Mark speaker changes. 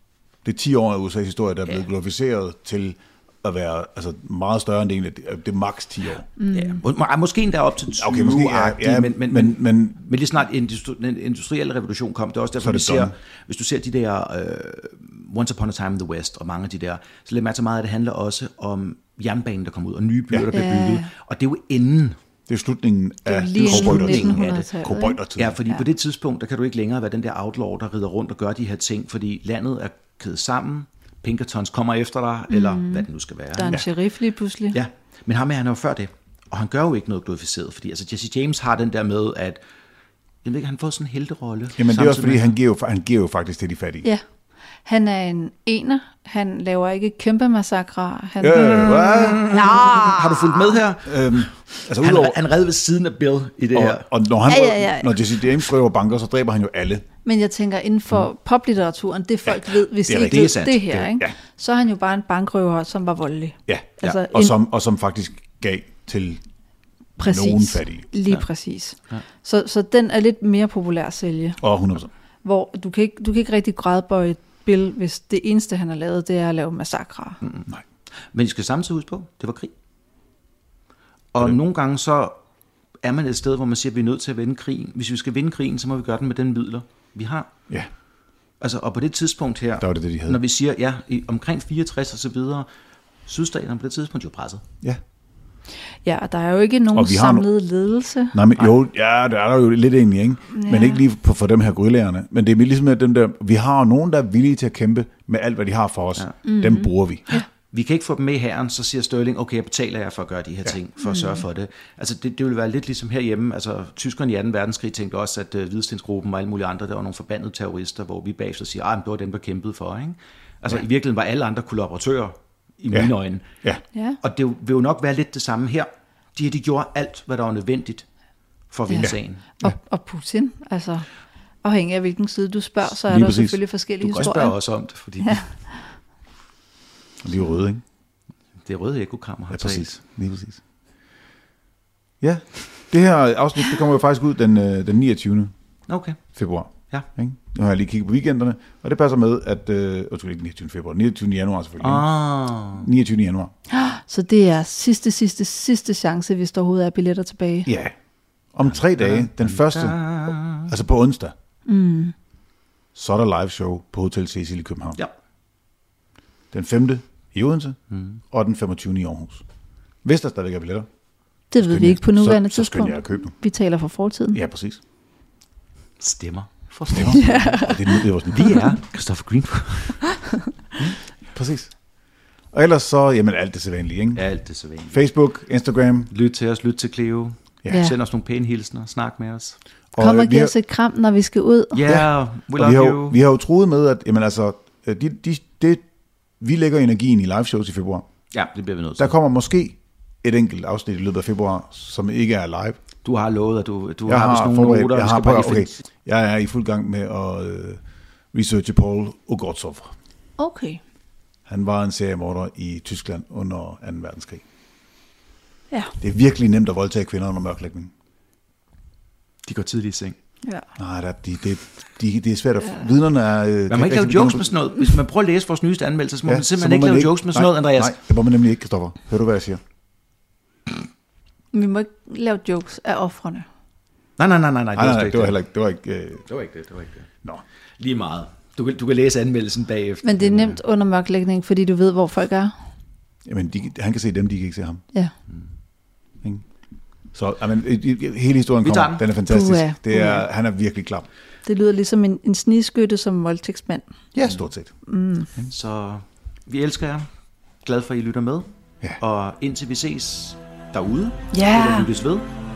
Speaker 1: Det er 10 år af USA's historie, der er blevet glorificeret til at være altså, meget større end det egentlig. Det er- Det er maks 10 år.
Speaker 2: Mm. Ja, må, må- måske endda op til 20
Speaker 1: Okay, måske, ja, ja,
Speaker 2: men, men,
Speaker 1: men,
Speaker 2: men,
Speaker 1: men
Speaker 2: men lige snart industri, den industrielle revolution kom, det er også derfor,
Speaker 1: er
Speaker 2: vi
Speaker 1: det
Speaker 2: ser,
Speaker 1: done.
Speaker 2: hvis du ser de der uh, Once Upon a Time in the West og mange af de der, så læg mærke til meget af det handler også om jernbanen, der kom ud, og nye byer,
Speaker 1: Ja.
Speaker 2: der blev
Speaker 3: Ja.
Speaker 2: bygget. Og det er jo enden
Speaker 1: det er slutningen af
Speaker 3: lige inden
Speaker 1: cowboydertiden.
Speaker 3: 1900-tallet, ikke?
Speaker 1: Cowboydertiden.
Speaker 2: Ja, fordi ja. på det tidspunkt, der kan du ikke længere være den der outlaw, der rider rundt og gør de her ting, fordi landet er kædet sammen, Pinkertons kommer efter dig, mm. eller hvad det nu skal være.
Speaker 3: Mhm. Der er en
Speaker 2: ja.
Speaker 3: ja. sheriff lige pludselig.
Speaker 2: ja, men ham er han er jo før det, og han gør jo ikke noget glorificeret, fordi altså Jesse James har den der med, at jeg ved ikke, han får sådan en helterolle.
Speaker 1: Jamen, det er også
Speaker 2: samtidig
Speaker 1: fordi,
Speaker 2: med-
Speaker 1: han giver, jo, han giver jo faktisk det, de er fattige.
Speaker 3: ja. Han er en ener. Han laver ikke kæmpe massakre. Han,
Speaker 1: Øh, hvad?
Speaker 2: Har du fulgt med her?
Speaker 1: Øhm, altså,
Speaker 2: Han,
Speaker 1: udover,
Speaker 2: han red ved siden af Bill i det her.
Speaker 1: og, og når, han
Speaker 3: Ja,
Speaker 1: røver,
Speaker 3: ja, ja.
Speaker 1: når Jesse James røver banker, så dræber han jo alle.
Speaker 3: Men jeg tænker, inden for mm. poplitteraturen, det folk ja, ved, hvis
Speaker 1: det er
Speaker 3: de ikke
Speaker 1: rigtigt.
Speaker 2: Det er sandt.
Speaker 3: ved det her,
Speaker 2: Det-
Speaker 3: ikke?
Speaker 1: ja.
Speaker 3: så er han jo bare en bankrøver, som var voldelig.
Speaker 1: Ja,
Speaker 3: Altså,
Speaker 1: altså, ja. Og,
Speaker 3: en-
Speaker 1: som, og som faktisk gav til
Speaker 3: Præcis.
Speaker 1: nogen fattige.
Speaker 3: Lige ja. præcis. Ja. Så, så den er lidt mere populær at sælge,
Speaker 1: og 100%.
Speaker 3: hvor du kan ikke, du kan ikke rigtig grædbøje Bill, hvis det eneste, han har lavet, det er at lave massakrer. Mm.
Speaker 1: Nej.
Speaker 2: Men I skal samtidig huske på, det var krig. Og okay. nogle gange så er man et sted, hvor man siger, at vi er nødt til at vinde krigen. Hvis vi skal vinde krigen, så må vi gøre den med den midler, vi har.
Speaker 1: Ja,
Speaker 2: Altså, og på det tidspunkt her,
Speaker 1: Der var det det, de havde.
Speaker 2: når vi siger, ja, i, omkring 64 og så videre, sydstaterne på det tidspunkt jo presset.
Speaker 1: ja.
Speaker 3: Ja, og der er jo ikke nogen
Speaker 1: Og vi har no-
Speaker 3: samlet ledelse.
Speaker 1: Nej, men jo, ja, der er der jo lidt egentlig, ikke? Ja. Men ikke lige på, for dem her grillærerne. Men det er ligesom at dem der, vi har jo nogen, der er villige til at kæmpe med alt, hvad de har for os. Ja. Dem bruger vi. Mm. Ja.
Speaker 2: Vi kan ikke få dem med i herren, så siger Stirling, okay, jeg betaler jer for at gøre de her ja. ting, for at sørge for det. Altså, det, det ville være lidt ligesom herhjemme. Altså, tyskerne i 2. verdenskrig tænkte også, at øh, Hvidstensgruppen og alle mulige andre, der var nogle forbandede terrorister, hvor vi bagefter siger, at det var dem, der kæmpede for, ikke? Altså, ja. i virkeligheden var alle andre kollaboratører, i
Speaker 1: Ja.
Speaker 2: mine øjne.
Speaker 1: ja.
Speaker 3: Ja.
Speaker 2: Og det vil jo nok være lidt det samme her. De her, de gjorde alt, hvad der var nødvendigt for at vinde ja. sagen.
Speaker 3: Og, og Putin, altså afhængig af hvilken side du spørger, så er
Speaker 1: Lige
Speaker 3: der
Speaker 1: præcis.
Speaker 3: selvfølgelig forskellige
Speaker 2: Du kan også
Speaker 3: historier.
Speaker 2: spørge os om det, fordi ja.
Speaker 1: Og de er røde, ikke?
Speaker 2: Det røde ekokammer har
Speaker 1: Ja,
Speaker 2: talt.
Speaker 1: præcis. Lige præcis. Ja, det her afsnit, det kommer jo faktisk ud den, øh, den 29.
Speaker 2: Okay,
Speaker 1: februar.
Speaker 2: ja.
Speaker 1: Ikke? Nu har jeg lige kigget på weekenderne, og det passer med, at... Øh, undskyld, ikke 29. februar, 29. januar selvfølgelig. Ah.
Speaker 2: Ah,
Speaker 1: 29. januar.
Speaker 3: Så det er sidste, sidste, sidste chance, hvis der overhovedet er billetter tilbage.
Speaker 1: Ja. Om tre dage, den første, altså på onsdag, mm. så er der live show på Hotel Cecil i København.
Speaker 2: ja.
Speaker 1: Den 5. i Odense, mm. og den 25. i Aarhus. Hvis der stadigvæk er billetter,
Speaker 3: Det ved vi ikke på nuværende
Speaker 1: så, så skynd
Speaker 3: tidspunkt.
Speaker 1: jer at købe nu.
Speaker 3: Vi taler fra fortiden.
Speaker 1: Ja, præcis.
Speaker 2: Stemmer. For stemmer.
Speaker 1: Ja. Det, er nu, det var sådan,
Speaker 2: Vi er Christopher Greenwood.
Speaker 1: Præcis. Og ellers så, jamen alt det sædvanlige, ikke? Ja.
Speaker 2: Ja, alt det så vanligt.
Speaker 1: Facebook, Instagram.
Speaker 2: Lyt til os, lyt til Cleo.
Speaker 1: Ja.
Speaker 3: Ja.
Speaker 2: Send os nogle pæne hilsner, snak med os.
Speaker 3: Kom og
Speaker 1: øh, vi
Speaker 3: giv
Speaker 1: har,
Speaker 3: os et kram, når vi skal ud.
Speaker 2: Ja, yeah, we
Speaker 1: og
Speaker 2: love
Speaker 1: vi, har,
Speaker 2: you.
Speaker 1: jo- vi har jo troet med, at jamen, altså, øh, de, de, det, vi lægger energien i live shows i februar.
Speaker 2: Ja, det bliver vi nødt til.
Speaker 1: Der kommer måske et enkelt afsnit i løbet af februar, som ikke er live.
Speaker 2: Du har lovet, at du, du har, vist nogle
Speaker 1: forberedt-
Speaker 2: noter.
Speaker 1: jeg,
Speaker 2: vi
Speaker 1: har,
Speaker 2: skal bare
Speaker 1: prøv,
Speaker 2: lige
Speaker 1: okay,
Speaker 2: finde-
Speaker 1: jeg er i fuld gang med at øh, researche Paul Ogotsov.
Speaker 3: Okay.
Speaker 1: Han var en seriemorder i Tyskland under 2. verdenskrig.
Speaker 3: Ja.
Speaker 1: Det er virkelig nemt at voldtage kvinder under mørklægning.
Speaker 2: De går tidligt i seng.
Speaker 3: ja.
Speaker 1: Nej, der, de, det, de, det er svært at... Vidnerne er... øh,
Speaker 2: Man
Speaker 1: kan
Speaker 2: må ikke lave
Speaker 1: rigtig
Speaker 2: jokes
Speaker 1: begynde-
Speaker 2: med sådan noget. Hvis man prøver at læse vores nyeste anmeldelse, så må ja, man
Speaker 1: så
Speaker 2: simpelthen
Speaker 1: må
Speaker 2: ikke
Speaker 1: man
Speaker 2: lave jokes med sådan noget, Andreas.
Speaker 1: Nej, det må man nemlig ikke, Kristoffer. Hører du, hvad jeg siger?
Speaker 3: Vi må ikke lave jokes af offrene.
Speaker 2: Nej, nej, nej, nej, nej,
Speaker 1: Nej, nej, nej, det var
Speaker 2: det.
Speaker 1: heller ikke... Det var ikke øh,
Speaker 2: Det var ikke det, det var ikke det.
Speaker 1: nå.
Speaker 2: Lige meget. Du kan, du kan læse anmeldelsen bagefter.
Speaker 3: Men det er nemt under mørklægning, fordi du ved, hvor folk er.
Speaker 1: Jamen, de, han kan se dem, de kan ikke se ham.
Speaker 3: Ja.
Speaker 1: Ikke? Så amen, øh, hele historien
Speaker 2: Vi tager
Speaker 1: kommer.
Speaker 2: den.
Speaker 1: Den er fantastisk.
Speaker 3: Uha,
Speaker 1: Det er,
Speaker 3: uha.
Speaker 1: han er virkelig klam.
Speaker 3: Det lyder ligesom en, en snigskytte som voldtægtsmand.
Speaker 1: Ja, stort set.
Speaker 2: Så vi elsker jer. Glad for, at I lytter med.
Speaker 1: Ja.
Speaker 2: Og indtil vi ses derude,
Speaker 3: Ja.
Speaker 2: eller lyttes ved,